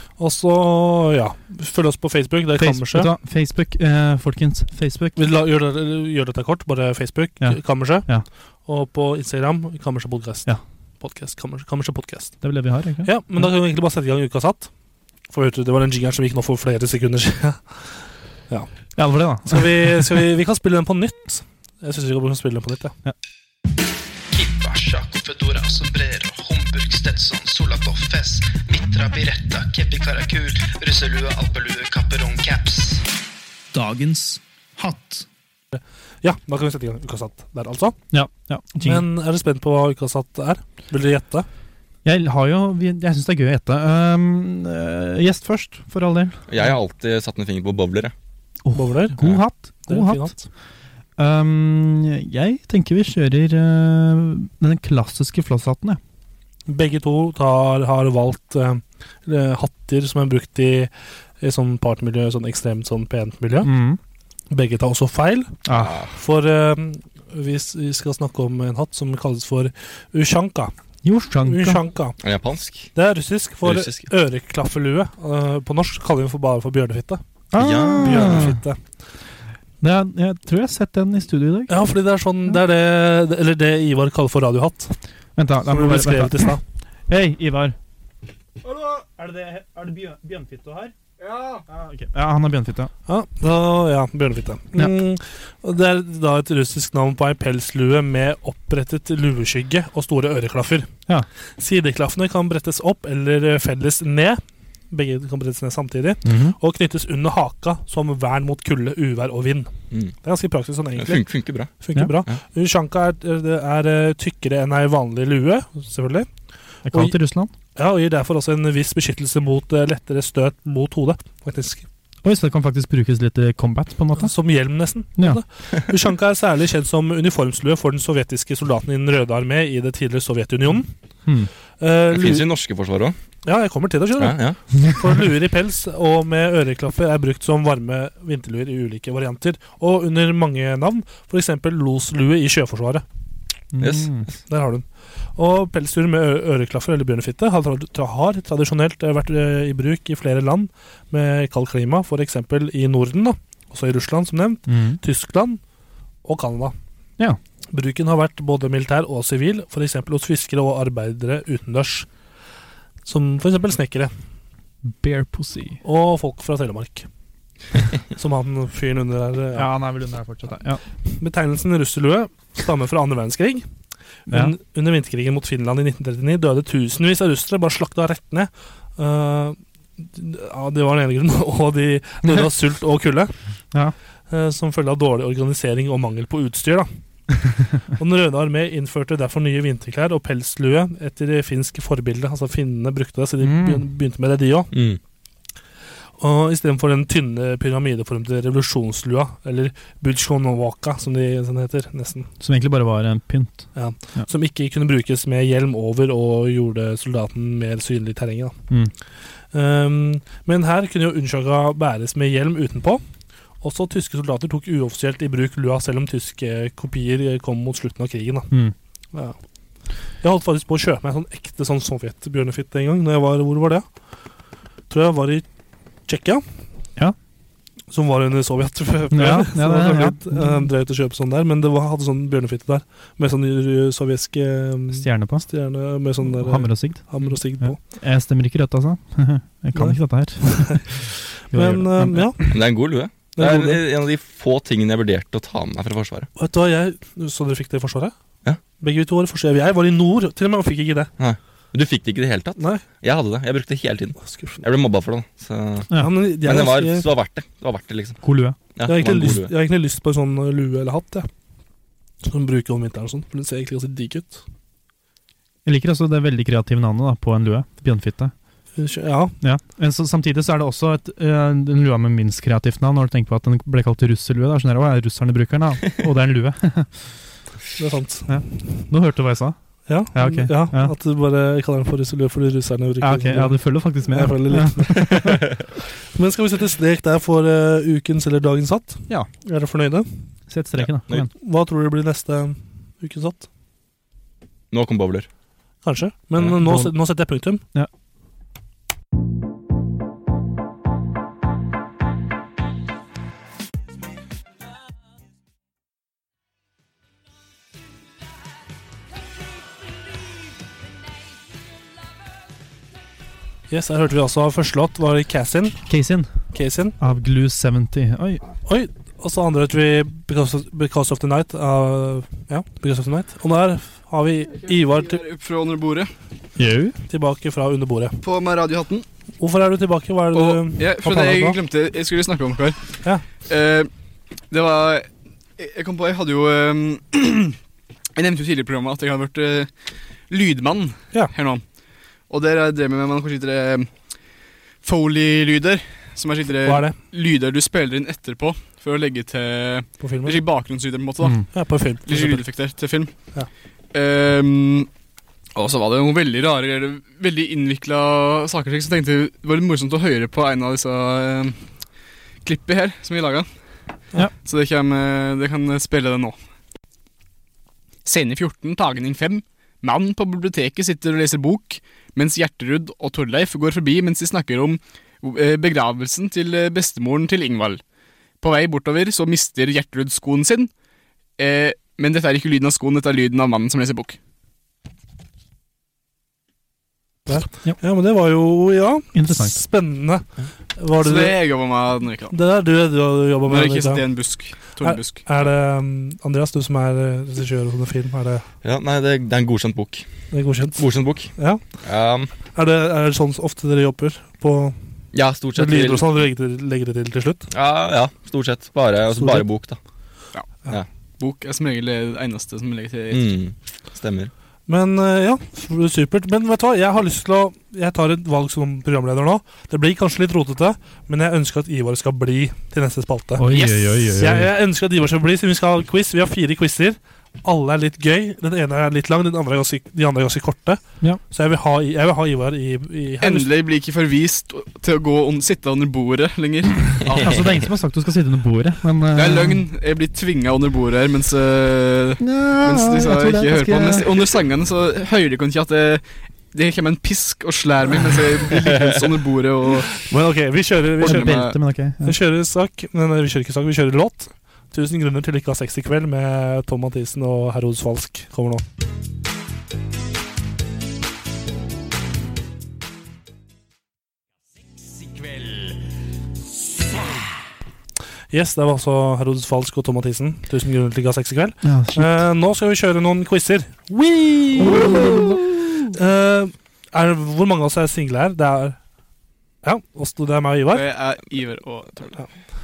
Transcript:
Og så, ja Følg oss på Facebook. Det er Facebook, Kammerset. da, Facebook eh, folkens. Facebook. Vi la, gjør, det, gjør dette kort, bare Facebook, Ja. Kammerset. Ja. Og på Instagram, Kammerset Podcast. Ja. Podcast, Kammers- Kammerset Podcast. Det er vel det vi har? ikke? Ja, men da kan vi egentlig bare sette i gang ukas hatt. For vet du, Det var den jingeren som gikk nå for flere sekunder siden. Ja, det var det, da. Skal vi, skal vi, vi kan spille den på nytt. Jeg syns vi kan spille den på nytt. Ja. Kippa, sjakk, fedora, sombrero, Homburg, Stetson, Solakoff, Fess, Mitra, Biretta, Kepi, Karakul, russelue, alpelue, kapperong, caps. Dagens hatt. ja, da kan vi sette i gang ukas hatt der, altså. Ja, ja. Jingle. Men er du spent på hva ukas hatt er? Vil dere gjette? Jeg har jo vi- Jeg syns det er gøy å gjette. Um, eh, gjest først, for all del. Jeg har alltid satt en finger på bobler, jeg. Bowler? God hatt. Det er God en fin hatt. Um, jeg tenker vi kjører eh, den klassiske flosshatten, jeg. Begge to tar, har valgt eh, eh, hatter som er brukt i, i sånn partmiljø, sånn ekstremt sånn pent miljø. Mm. Begge tar også feil, Ah. for eh, vi, s- vi skal snakke om en hatt som kalles for ushanka. Yoshanka. Ushanka. Er det Japansk. Det er russisk for Russisk. øreklaffelue. Eh, på norsk kaller vi den for bare for bjørnefitte. Ah. Bjørnefitte. Det er, jeg tror jeg har sett den i studio i dag. Ja, fordi det er sånn Det er det Eller det Ivar kaller for radiohatt. Vent, da. da Som vi må jeg bare, beskrev vent, i stad. da. Hei, Ivar. Er det, bjørnfitte her? Ja. ja, han har bjørnfitte. Ja, da, ja bjørnefitte. Ja. Mm, og det er da et russisk navn på ei pelslue med opprettet lueskygge og store øreklaffer. Ja. Sideklaffene kan brettes opp eller felles ned. Begge kan brettes ned samtidig. Mhm. Og knyttes under haka som vern mot kulde, uvær og vind. Mm. Det er ganske praktisk sånn, Det egentlig. fun funker bra. Funker Ja. bra. Ushanka er, det er eh, tykkere enn ei vanlig lue, selvfølgelig. Det er kaldt i Russland. Ja, og gir derfor også en viss beskyttelse mot eh, lettere støt mot hodet, faktisk. Oi, så det kan faktisk brukes litt i combat, på en måte. Som hjelm, nesten. Ja. Ushanka er særlig kjent som uniformslue for den sovjetiske soldaten i Den røde armé i det tidligere Sovjetunionen. Hmm. Eh, Det lu- fins jo i norske forsvar òg. ja, jeg kommer til det, Ja, skjønner du. ja. For luer i pels og med øreklaffer er brukt som varme vinterluer i ulike varianter, og under mange navn, f.eks. loslue i Sjøforsvaret. Yes. Mm. Der har du den. Og pelsdyr med ø- øreklaffer eller bjørnefitte har, tra- tra har tradisjonelt eh, vært eh, i bruk i flere land med kaldt klima, f.eks. i Norden, da. også i Russland, som nevnt, Mm. Tyskland og Canada. Ja. Bruken har vært både militær og sivil, f.eks. hos fiskere og arbeidere utendørs. Som f.eks. snekkere Bear pussy. og folk fra Telemark. som han fyren under her. eh, Ja, han er vel under her fortsatt. Ja. Betegnelsen russelue stammer fra andre verdenskrig. Ja. Un under vinterkrigen mot Finland i 1939 døde tusenvis av russere, bare slakta rett ned. Eh, d- ja, det var den ene grunnen. Og de døde av sult og kulde. Ja. Eh, som følge av dårlig organisering og mangel på utstyr. Da. Og Den røde armé innførte derfor nye vinterklær og pelslue etter finsk forbilde. Altså Finnene brukte det, så de Mm. begyn- begynte med det, de òg. Mm. Og istedenfor den tynne pyramideformede revolusjonslua, eller budsjkonovaka, som de som det heter, nesten, Som egentlig bare var en pynt. som ikke kunne brukes med hjelm over og gjorde soldaten mer synlig i terrenget. Da. Mm. Um, men her kunne jo Unchaga bæres med hjelm utenpå. Også tyske soldater tok uoffisielt i bruk lua, selv om tyske kopier kom mot slutten av krigen. Da. Mm. Ja. Jeg holdt faktisk på å kjøpe meg en sånn ekte sånn sovjetbjørnefitte en gang. Når jeg var, hvor var det? Tror jeg var i Tsjekkia. Ja. Som var under Sovjet. før, Ja, ja, så det var det- kanskje ja. litt eh, drøyt å kjøpe sånn der, men det var, hadde sånn bjørnefitte der. Med sånn ru- sovjetsk eh, Stjerne på. stjerne med sånn der, eh, Hammer og sigd. hammer og sigd Ja. på. Jeg stemmer ikke rødt, altså. Jeg kan Nei. ikke dette her. Jo, jeg Men gjør eh, det. ja. Men det er en god lue. Det Det er er en god en av de få tingene jeg vurderte å ta med meg fra Forsvaret. Vet du hva jeg Så dere fikk det i Forsvaret? Ja. Begge vi to var i Forsvaret. Jeg var i nord, til og med, og fikk ikke det. Men Du fikk det ikke i det hele tatt. Nei. Jeg hadde det. Jeg brukte det hele tiden. Skuffende. Jeg ble mobba for det. da. Så. Ja. Ja, men jeg, Men det var, jeg, det var verdt det. Det var verdt det, liksom. God eh, lue. Ja, Jeg har det var en egentlig, god lyst, lue. jeg har egentlig lyst på en sånn eh, lue eller hatt, jeg. Som de bruker om vinteren og sånn. For den ser egentlig ganske digg ut. Jeg liker også det veldig kreative navnet da, på en lue. Bjørnfitte. Ja, Ja. Men så, samtidig så er det også et, eh, en lue med minst kreativt navn, når du tenker på at den ble kalt russelue. Det er sånn der, å, ja, russerne bruker den, da. Og det er en lue. det er sant. Nå hørte du hva jeg sa. Ja, Ja, ok. Ja. At du bare kaller den for russelue fordi russerne bruker Ja, ok. Ja, den. du følger faktisk med. Jeg følger litt Men skal vi sette strek der for eh, ukens eller dagens hatt? Ja. Er dere fornøyde? Ja. Sett streken, da. Kom igjen. Hva tror dere blir neste ukens hatt? Nå kom bobler. Kanskje. Men Ja. nå, set- nå setter jeg punktum. Ja. Yes, her hørte vi altså første låt var Cassin. Casein Cassin. av Glue 70. Oi. Oi, og så andre hørte vi Because of, Because of the Night. av- ja, Because of the Night. Og der har vi Ivar til, Opp fra under bordet, Jau. tilbake fra under bordet. på med radiohatten. Hvorfor er du tilbake? Hva er det Og du ja, har for det jeg planlagt nå? glemte jeg skulle snakke om, Kar. Ja. Eh, det var jeg- Jeg kom på, jeg hadde jo ehm, Jeg nevnte jo tidligere i programmet at jeg har vært eh, lydmann Ja. her nå. Og der har jeg drevet med med noen skikkelig ehm, Foley-lyder. Som er Hva skikkelig er det lyder du spiller inn etterpå for å legge til på filmen? Litt bakgrunnslyder, på en måte. da Mm. Ja, på film. for Litt eksempel. lydeffekter til film. Ja. Ehm, og så var det noen veldig rare, eller veldig innvikla saker. slik, Så tenkte jeg det var litt morsomt å høre på en av disse ehm, klippene her som vi laga. Ja. Så det kan, eh, det kan spille det nå. Scene 14, tagning 5. Mannen på biblioteket sitter og leser bok, mens Gjerterud og Torleif går forbi mens de snakker om eh, begravelsen til eh, bestemoren til Ingvald. På vei bortover så mister Gjertrud skoen sin, eh, men dette er ikke lyden av skoen, dette er lyden av mannen som leser bok. Der. Ja, men det var jo Ja, Interessant. spennende. Var Så det det det, jobba med denne uka. der du, du har jobba Når med? jeg ikke Anita? sitter i en busk. Tornebusk. Er det um, Andreas, du som er eh, regissør og sånne film, er det, Ja, nei, det, det er en godkjent bok. det er godkjent? Godkjent bok. Ja. Um, Er det, er det sånn så ofte dere jobber? På ja, stort sett. lyder og sånn, dere legger, legger det til til slutt? Ja, ja, stort sett. Bare, altså, Stort bare sett. bok, da. Bok er som regel det eneste som legger til Mm, stemmer. Men eh, ja, supert. Men vet du hva, jeg har lyst til å Jeg tar et valg som programleder nå. Det blir kanskje litt rotete, men jeg ønsker at Ivar skal bli til neste spalte. Oi, Yes! oi, oi, oi, Jeg, oi. jeg ønsker at Ivar skal bli, siden vi skal ha quiz. Vi har fire quizer. Alle er litt gøy. Den ene er litt lang, den andre er ganske, de andre er ganske korte. Ja. Så jeg vil ha, I- jeg vil ha Ivar i, i her. Endelig blir ikke forvist til å gå og sitte under bordet lenger. Altså, det er ingen som har sagt du skal sitte under bordet, men eh, Det er løgn. Jeg blir tvinga under bordet her, mens, øh, mens de sa jeg ikke hører på. Mens under sangene så hører de ikke at det, det kommer en pisk og slår meg mens jeg blir liggende under bordet og Men ok, vi kjører, vi Ordentlig. kjører, Belte, men ok. vi kjører sak. Men eh, vi kjører ikke sak, vi kjører låt. 1000 grunner til ikke å ha sex i kveld med Tom Mathisen og Herodes Falsk kommer nå. Yes, det var altså Herodes Falsk og Tom Mathisen. 1000 grunner til ikke å ha sex i kveld. Ja, Eh, nå skal vi kjøre noen quizer. Eh, er, hvor mange av oss er single her? Det er Ja, oss to, det er meg og Ivar. Det er Iver og Tørle.